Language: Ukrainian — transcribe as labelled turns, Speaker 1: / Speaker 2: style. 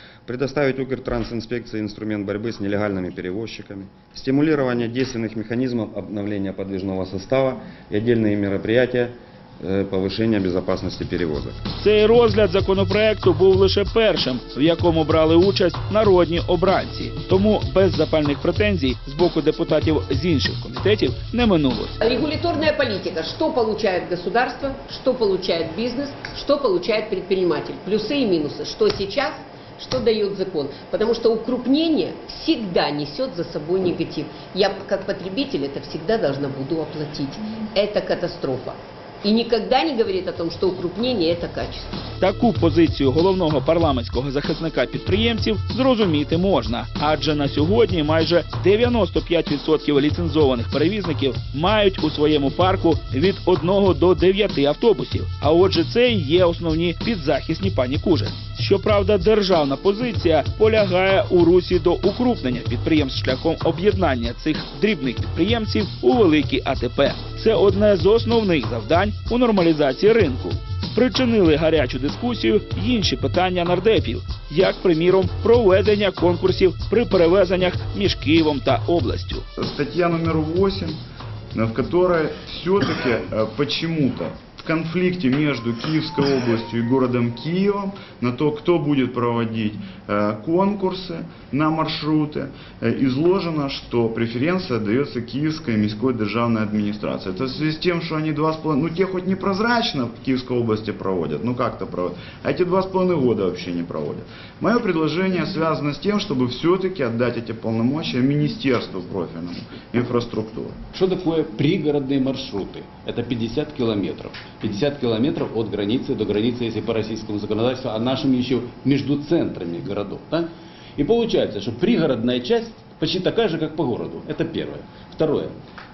Speaker 1: предоставить Укртрансинспекции инструмент борьбы с нелегальными перевозчиками, стимулирование действенных механизмов обновления подвижного состава и отдельные мероприятия – Е, повищення безпечності перевозок.
Speaker 2: Цей розгляд законопроекту був лише першим, в якому брали участь народні обранці. Тому без запальних претензій з боку депутатів з інших комітетів не минулось.
Speaker 3: Регуляторна політика, що отримує государство, що отримує бізнес, що отримує підприємець. плюси і мінуси, що зараз, что дает закон. Потому что укрупнение всегда несет за собой негатив. Я как потребитель это всегда должна буду оплатить. Это катастрофа. И ніколи не говорить о том, что укрупнение это качество.
Speaker 2: Таку позицію головного парламентського захисника підприємців зрозуміти можна, адже на сьогодні майже 95% ліцензованих перевізників мають у своєму парку від 1 до 9 автобусів. А отже, це і є основні підзахисні пані Кужин. Щоправда, державна позиція полягає у русі до укрупнення підприємств шляхом об'єднання цих дрібних підприємців у великі АТП. Це одне з основних завдань у нормалізації ринку. Спричинили гарячу дискусію інші питання нардепів, як, приміром, проведення конкурсів при перевезеннях між Києвом та областю.
Speaker 4: статья номер 8, э, в которой все-таки э, почему-то конфликте между Киевской областью и городом Киевом на то, кто будет проводить э, конкурсы на маршруты, э, изложено, что преференция дается Киевской міськой державной администрации. Это в связи с тем, что они два с половиной, ну те хоть непрозрачно в Киевской области проводят, ну как-то проводят, а эти два с половиной года вообще не проводят. Мое предложение связано с тем, чтобы все-таки отдать эти полномочия Министерству профильному инфраструктуры.
Speaker 5: Что такое пригородные маршруты? Это 50 километров. 50 километров от границы до границы, если по российскому законодательству, а нашим еще между центрами городов. Да? И получается, что пригородная часть почти такая же, как по городу. Это первое. Второе.